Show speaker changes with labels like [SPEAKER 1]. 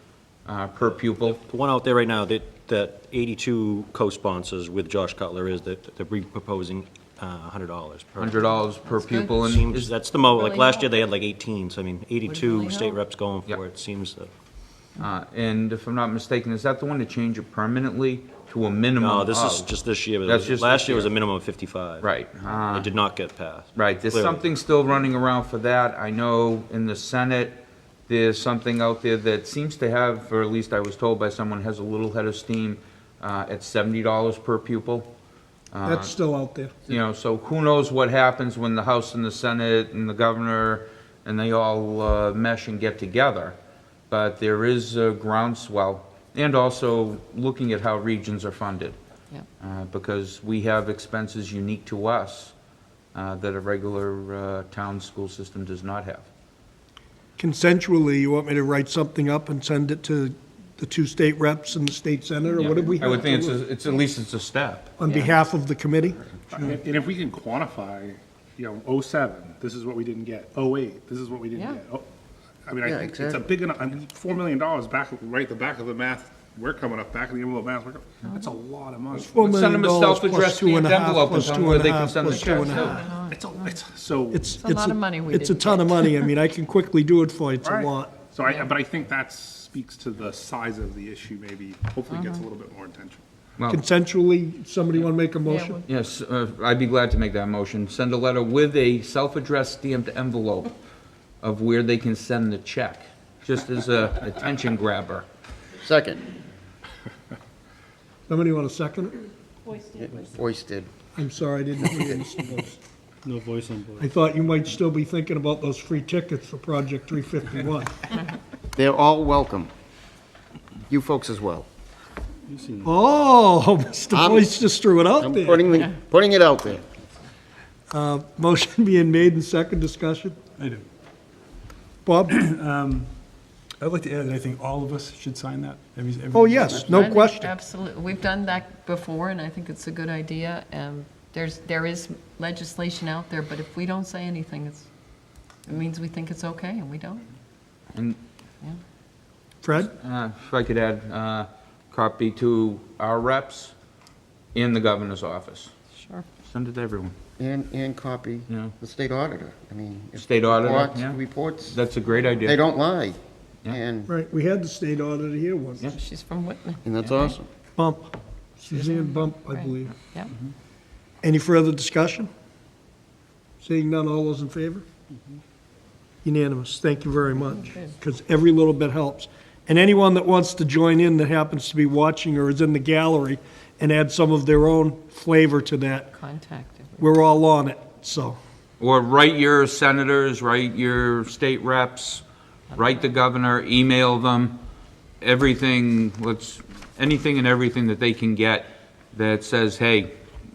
[SPEAKER 1] uh, per pupil.
[SPEAKER 2] The one out there right now that, that 82 co-sponsors with Josh Cutler is that they're proposing uh, $100 per.
[SPEAKER 1] $100 per
[SPEAKER 3] good.
[SPEAKER 1] pupil. and
[SPEAKER 2] Seems,
[SPEAKER 1] is-
[SPEAKER 2] that's the mo, like
[SPEAKER 3] Really
[SPEAKER 2] last
[SPEAKER 3] help.
[SPEAKER 2] year they had like 18, so I mean,
[SPEAKER 3] really
[SPEAKER 2] 82 state
[SPEAKER 3] help.
[SPEAKER 2] reps going
[SPEAKER 1] Yep.
[SPEAKER 2] for it, seems that.
[SPEAKER 1] uh, And if I'm not mistaken, is that the one to change it permanently to a minimum
[SPEAKER 2] No, this is
[SPEAKER 1] of?
[SPEAKER 2] just this year. but it
[SPEAKER 1] Oh. That's
[SPEAKER 2] was-
[SPEAKER 1] just
[SPEAKER 2] Last
[SPEAKER 1] this
[SPEAKER 2] year was a
[SPEAKER 1] year.
[SPEAKER 2] minimum of 55.
[SPEAKER 1] Right. uh,
[SPEAKER 2] It did not get passed.
[SPEAKER 1] Right, there's
[SPEAKER 2] Clearly.
[SPEAKER 1] something still running around for that. I know in the Senate, there's something out there that seems to have, or at least I was told by someone, has a little head of steam uh, at $70 per pupil.
[SPEAKER 4] That's
[SPEAKER 1] Uh-huh.
[SPEAKER 4] still out there.
[SPEAKER 1] You know, so who knows what happens when the House and the Senate and the governor and they all uh, mesh and get together. But there is a groundswell, and also looking at how regions are funded
[SPEAKER 3] Yeah.
[SPEAKER 1] uh, because we have expenses unique to us uh, that a regular uh, town school system does not have.
[SPEAKER 4] Consensually, you want me to write something up and send it to the two state reps and the state senator, or what do we
[SPEAKER 1] I
[SPEAKER 4] have
[SPEAKER 1] would
[SPEAKER 4] to
[SPEAKER 1] think it's,
[SPEAKER 4] do?
[SPEAKER 1] a- it's, at least it's a step.
[SPEAKER 4] On behalf of the committee?
[SPEAKER 5] And and if we can quantify, you know, '07, this is what we didn't get, '08, this is what we didn't
[SPEAKER 3] Yeah.
[SPEAKER 5] get. Oh, I mean, I think it's a big enough, I mean, $4 million back, right at the back of the math, we're coming up, back of the envelope math, we're coming- that's a lot of money.
[SPEAKER 4] Four
[SPEAKER 1] Let's send them
[SPEAKER 4] million
[SPEAKER 1] a
[SPEAKER 4] dollars plus
[SPEAKER 1] self-addressed
[SPEAKER 4] two and a
[SPEAKER 1] stamped
[SPEAKER 4] half,
[SPEAKER 1] envelope and
[SPEAKER 4] plus
[SPEAKER 1] tell
[SPEAKER 4] two
[SPEAKER 1] them where
[SPEAKER 4] and a
[SPEAKER 1] they can
[SPEAKER 4] half,
[SPEAKER 1] send
[SPEAKER 4] plus
[SPEAKER 1] the
[SPEAKER 4] two and a
[SPEAKER 1] checks,
[SPEAKER 4] half.
[SPEAKER 5] It's, a- it's, so.
[SPEAKER 4] It's,
[SPEAKER 3] a lot of money we
[SPEAKER 4] It's a
[SPEAKER 3] didn't
[SPEAKER 4] ton of money. I mean, I can quickly do it for you. It's a
[SPEAKER 5] Right.
[SPEAKER 4] lot.
[SPEAKER 5] So I, but I think that speaks to the size of the issue, maybe, hopefully gets a little bit more attention.
[SPEAKER 1] Well,
[SPEAKER 4] Consensually, somebody want to make a motion?
[SPEAKER 1] yes, uh, I'd be glad to make that motion. Send a letter with a self-addressed stamped envelope of where they can send the check, just as a attention grabber.
[SPEAKER 6] Second,
[SPEAKER 4] Somebody want to second it?
[SPEAKER 6] hoisted.
[SPEAKER 4] I'm sorry, I didn't hear you, Mr. Most.
[SPEAKER 7] No voice on board.
[SPEAKER 4] I thought you might still be thinking about those free tickets for Project 351.
[SPEAKER 6] They're all welcome. You folks as well.
[SPEAKER 4] Oh, Mr.
[SPEAKER 6] I'm-
[SPEAKER 4] Boyce just threw it out
[SPEAKER 6] I'm
[SPEAKER 4] there.
[SPEAKER 6] putting, the- putting it out there.
[SPEAKER 4] Motion being made and second discussion.
[SPEAKER 7] I do.
[SPEAKER 4] Bob?
[SPEAKER 7] I'd like to add that I think all of us should sign that. Every- every-
[SPEAKER 4] Oh, yes, no question.
[SPEAKER 3] Absolutely. We've done that before, and I think it's a good idea. And there's, there is legislation out there, but if we don't say anything, it's, it means we think it's okay, and we don't.
[SPEAKER 1] And
[SPEAKER 4] Fred?
[SPEAKER 1] Uh, If I could add, uh, copy to our reps in the governor's office.
[SPEAKER 3] Sure.
[SPEAKER 1] Send it to everyone.
[SPEAKER 6] And, and copy
[SPEAKER 1] Yeah.
[SPEAKER 6] the state auditor. I mean. if
[SPEAKER 1] State auditor,
[SPEAKER 6] reports-
[SPEAKER 1] yeah.
[SPEAKER 6] Reports,
[SPEAKER 1] That's a great idea.
[SPEAKER 6] they don't lie.
[SPEAKER 1] Yeah.
[SPEAKER 6] And,
[SPEAKER 4] Right, we had the state auditor here once.
[SPEAKER 3] She's from Whitman.
[SPEAKER 6] and that's awesome.
[SPEAKER 4] Bump, Suzanne Bump, I
[SPEAKER 3] Right.
[SPEAKER 4] believe.
[SPEAKER 3] Yeah.
[SPEAKER 4] Any further discussion? Seeing none, all those in favor? Unanimous, Mm-hmm. thank you very much, because every little bit helps. And anyone that wants to join in that happens to be watching or is in the gallery and add some of their own flavor to that,
[SPEAKER 3] Contacted.
[SPEAKER 4] we're all on it, so.
[SPEAKER 1] Or write your senators, write your state reps, write the governor, email them, everything, let's, anything and everything that they can get that says, hey,